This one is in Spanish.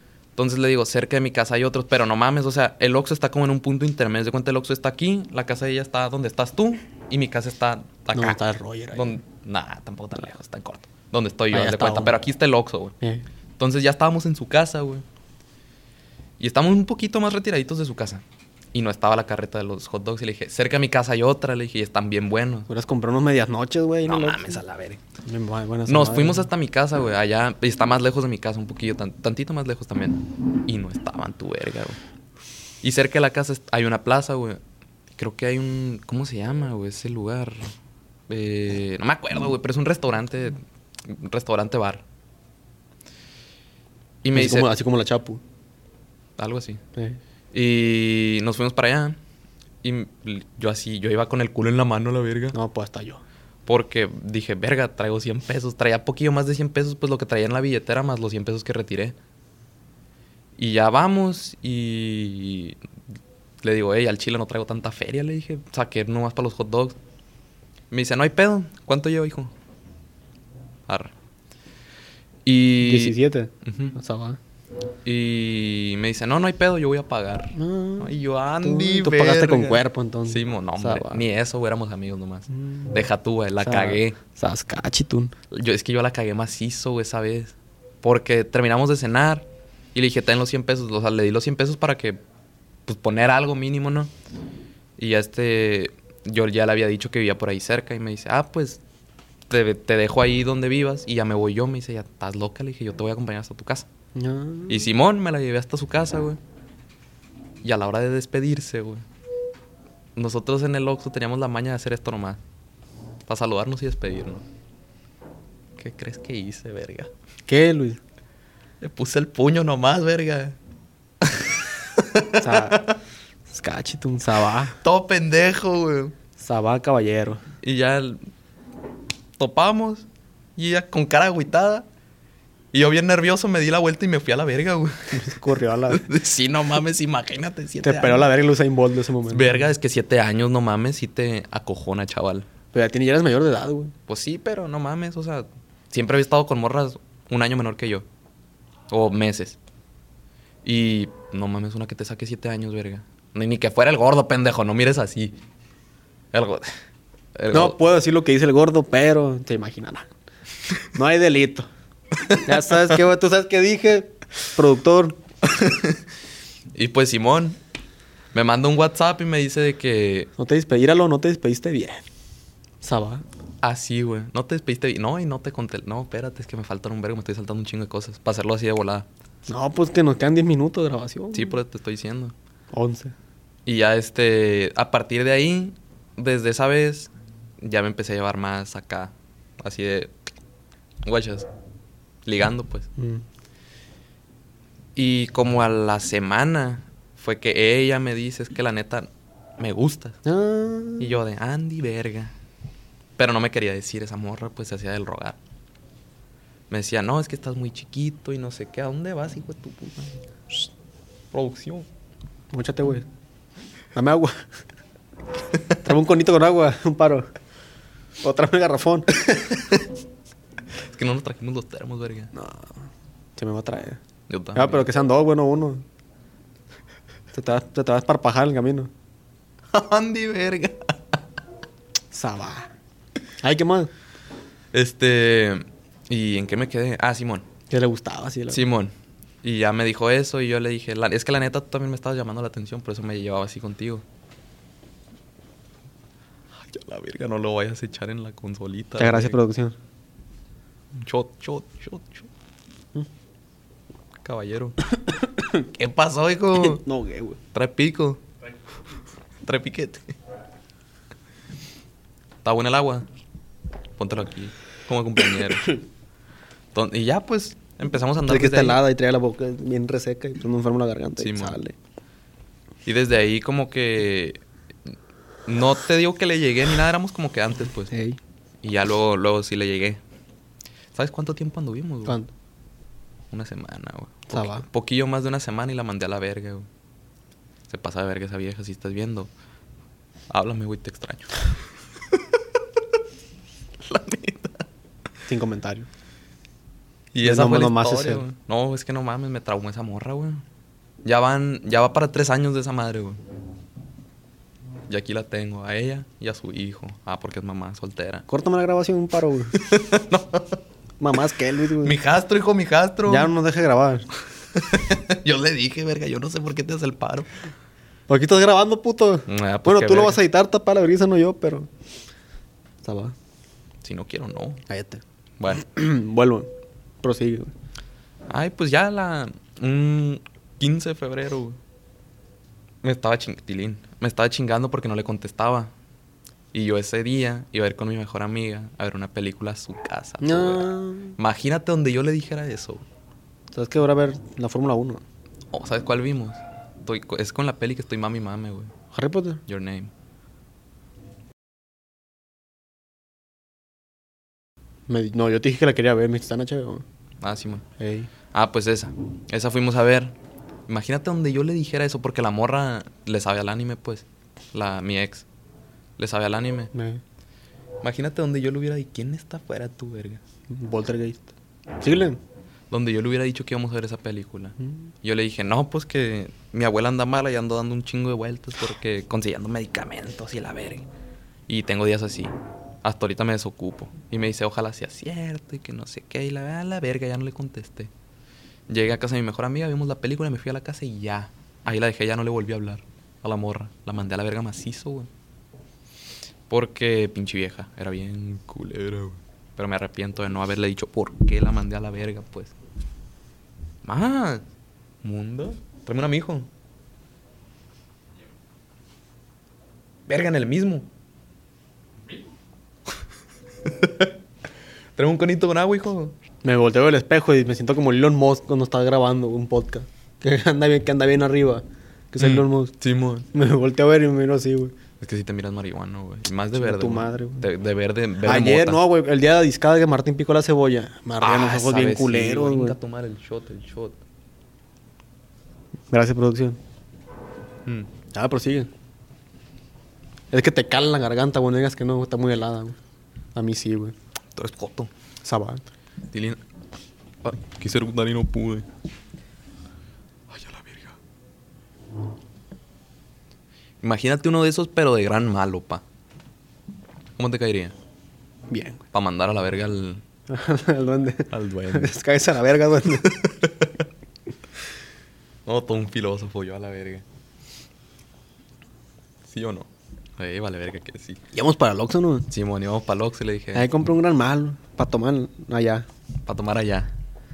Entonces le digo, cerca de mi casa hay otros, pero no mames, o sea, el Oxxo está como en un punto intermedio. De cuenta, el Oxxo está aquí, la casa de ella está donde estás tú y mi casa está acá. No, está el Roger ahí. Donde- nah, tampoco tan lejos, tan corto. Donde estoy yo, Ahí haz de está cuenta, uno. pero aquí está el Oxxo, güey. Eh. Entonces ya estábamos en su casa, güey. Y estamos un poquito más retiraditos de su casa. Y no estaba la carreta de los hot dogs. Y le dije, cerca de mi casa hay otra. Le dije, y están bien buenos. Hubieras comprado unos medias noches, güey. No mames, a la verga. Nos Nos fuimos hasta mi casa, güey. Allá y está más lejos de mi casa, un poquillo, tan- tantito más lejos también. Y no estaban tu verga, güey. Y cerca de la casa est- hay una plaza, güey. Creo que hay un. ¿Cómo se llama, güey? Ese lugar. Eh, no me acuerdo, güey, pero es un restaurante. Un restaurante bar. Y me así, dice. como, así como la Chapu. Algo así. Eh. Y nos fuimos para allá. Y m- yo así, yo iba con el culo en la mano, la verga. No, pues hasta yo. Porque dije, verga, traigo 100 pesos. Traía poquillo más de 100 pesos, pues lo que traía en la billetera más los 100 pesos que retiré. Y ya vamos y le digo, hey, al chile no traigo tanta feria, le dije. Saqué nomás para los hot dogs. Me dice, no hay pedo. ¿Cuánto llevo, hijo? Arre. Y... 17. Ujú. O sea, va. Y me dice, no, no hay pedo, yo voy a pagar. No. Y yo, Tú, Andy, tú pagaste verga". con cuerpo, entonces. Sí, mo, no, O sea, hombre, va. Ni eso, güey, éramos amigos nomás. Mm. Deja tú, güey, la O sea, cagué. Saskatchewan. Yo, es que yo la cagué macizo güey, esa vez. Porque terminamos de cenar y le dije, ten los 100 pesos. O sea, le di los 100 pesos para que, pues, poner algo mínimo, ¿no? Y ya este, yo ya le había dicho que vivía por ahí cerca y me dice, ah, pues, te, te dejo ahí donde vivas y ya me voy yo. Me dice, ya estás loca. Le dije, yo te voy a acompañar hasta tu casa. No. Y Simón me la llevé hasta su casa, güey. Y a la hora de despedirse, güey. Nosotros en el Oxxo teníamos la maña de hacer esto nomás. Para saludarnos y despedirnos. ¿Qué crees que hice, verga? ¿Qué, Luis? Le puse el puño nomás, verga. Sa- Saskatchewan, Sabá. Todo pendejo, güey. Sabá, caballero. Y ya el- topamos. Y ella con cara agüitada. Y yo bien nervioso me di la vuelta y me fui a la verga, güey. Se corrió a la. sí, no mames, imagínate. Te Siete esperó años. la verga el Usain Bolt de ese momento. Verga, es que siete años, no mames, sí te acojona, chaval. Pero ya, tiene, ya eres mayor de edad, güey. Pues sí, pero no mames, o sea, siempre había estado con morras un año menor que yo. O meses. Y no mames, una que te saque siete años, verga. Ni, ni que fuera el gordo, pendejo, no mires así. El go- el No pues. go- puedo decir lo que dice el gordo, pero te imaginarán. No hay delito. Ya sabes que, güey, tú sabes qué dije, productor. Y pues Simón me manda un WhatsApp y me dice de que No te despedíralo, no te despediste bien. Sabá. así, Ah, güey. No te despediste. bien. No, y no te conté. No, espérate, es que me faltan un vergo, me estoy saltando un chingo de cosas. Para hacerlo así de volada. pues, No, pues que nos quedan 10 minutos de grabación. Sí, por eso te estoy diciendo. 11. Y ya este, a partir de ahí, desde esa vez ya me empecé a llevar más acá. Así de. Guachas. Ligando, pues. Mm. Y como a la semana fue que ella me dice: Es que la neta, me gustas. Ah. Y yo de Andy, verga. Pero no me quería decir esa morra, pues se hacía del rogar. Me decía, no, es que estás muy chiquito y no sé qué. ¿A dónde vas, hijo de tu puta? Shh, Producción. Móchate, güey. Dame agua. Trae un conito con agua, un paro. O tráeme el garrafón. Es que no nos trajimos los termos, verga. No. Se me va a traer. Yo Ah, pero que sean dos, bueno, uno. Se te va, se te va a esparpajar en el camino. Andy, verga. Sabá. Ay, qué mal. Este. ¿Y en qué me quedé? Ah, Simón. Que le gustaba, sí. la- Simón. Y ya me dijo eso y yo le dije, "La- es que la neta tú también me estabas llamando la atención, por eso me llevaba así contigo. Ay, a la verga, no lo vayas a echar en la consolita. Muchas gracias, verga. producción. Shot, shot, shot, shot. Mm. Caballero. ¿Qué pasó, hijo? No, güey, güey. Trae pico. Trae piquete. Está buena el agua. Póntelo aquí. Como compañero. Ton- Y ya, pues, empezamos a andar. Es que desde está ahí. helada y trae la boca bien reseca y pues me enfermo la garganta. y Sí, mo. sale. Y desde ahí como que... No te digo que le llegué ni nada, éramos como que antes, pues. Y ya luego, luego sí le llegué. ¿Sabes cuánto tiempo anduvimos, güey? ¿Cuánto? Una semana, güey. Ah, Poqui- va. poquillo más de una semana y la mandé a la verga, güey. Se pasa de verga esa vieja, si estás viendo. Háblame, güey, te extraño. Sin comentario. Y Ya esa no fue me la lo más historia, hacer. güey. No, es que no mames, me traumó esa morra, güey. Ya van, ya va para tres años de esa madre, güey. Y aquí la tengo, a ella y a su hijo. Ah, porque es mamá soltera. Córtame la grabación un paro, güey. Mamás Kelvin, güey. Mijastro, hijo, mijastro. Ya no nos deje grabar. yo le dije, verga, yo no sé por qué te hace el paro. Aquí estás grabando, puto. Ah, pues bueno, qué tú lo verga. vas a editar, tapa la brisa, no yo, pero. Está va. Si no quiero, no. Cállate. Bueno. Vuelvo. Prosigue, güey. Ay, pues ya la. Un 15 de febrero, güey. Me estaba chingatilín. Me estaba chingando porque no le contestaba. Y yo ese día iba a ir con mi mejor amiga a ver una película a su casa. pues, No. güey. Imagínate donde yo le dijera eso. güey. ¿Sabes qué? Ahora a ver la Fórmula 1. Oh, ¿Sabes cuál vimos? Estoy co- es con la peli que estoy mami mame, güey. Harry Potter. Your name. Me di- no, yo te dije que la quería ver. Me está en HBO. Ah, sí, man. Ey. Ah, pues esa. Esa fuimos a ver. Imagínate donde yo le dijera eso, porque la morra le sabe al anime, pues. La, mi ex. Le sabe al anime. Me. Imagínate donde yo le hubiera dicho, ¿quién está afuera tu verga? Poltergeist. Síguele. Donde yo le hubiera dicho que íbamos a ver esa película. Yo le dije, no, pues que mi abuela anda mala y ando dando un chingo de vueltas porque consiguiendo medicamentos y la verga. Y tengo días así. Hasta ahorita me desocupo. Y me dice, ojalá sea cierto y que no sé qué. Y la, a la verga, ya no le contesté. Llegué a casa de mi mejor amiga, vimos la película, me fui a la casa y ya. Ahí la dejé, ya no le volví a hablar a la morra. La mandé a la verga macizo, güey. Porque pinche vieja, era bien culera, güey. Pero me arrepiento de no haberle dicho por qué la mandé a la verga, pues. Más. Mundo. Tráeme un amigo. Verga en el mismo. Tráeme un conito con agua, hijo. Me volteo del espejo y me siento como Elon Musk cuando está grabando un podcast. Que anda bien, que anda bien arriba. Que es Mm. Elon Musk. Simón. Me volteo a ver y me miro así, güey. Es que si te miras marihuano, güey. Y más de Chinga verde. tu güey. madre, güey. De, de verde, verde Ayer, mota. Ah, no, güey. El día de la discada que Martín picó la cebolla. Me ardían los ojos esa bien vez sí, culeros, güey. Venga a tomar el shot, el shot. Gracias, producción. Mm. Ah, prosigue. Es que te cala la garganta, güey. No digas que no, güey, está muy helada, güey. A mí sí, güey. Tú eres coto. Sabal. Tilín. Ah, quise preguntar y no pude. Ay, a la verga. Imagínate uno de esos, pero de gran malo, pa. ¿Cómo te caería? Bien, güey. Pa mandar a la verga al. Al duende. Al duende. Descáguese a la verga, duende. No, todo un filósofo, yo a la verga. ¿Sí o no? Eh, vale, verga que sí. Llevamos para el Oxxo, ¿no? Simón, íbamos para Lox y le dije, Ahí compré un gran mal para tomar allá. para tomar allá.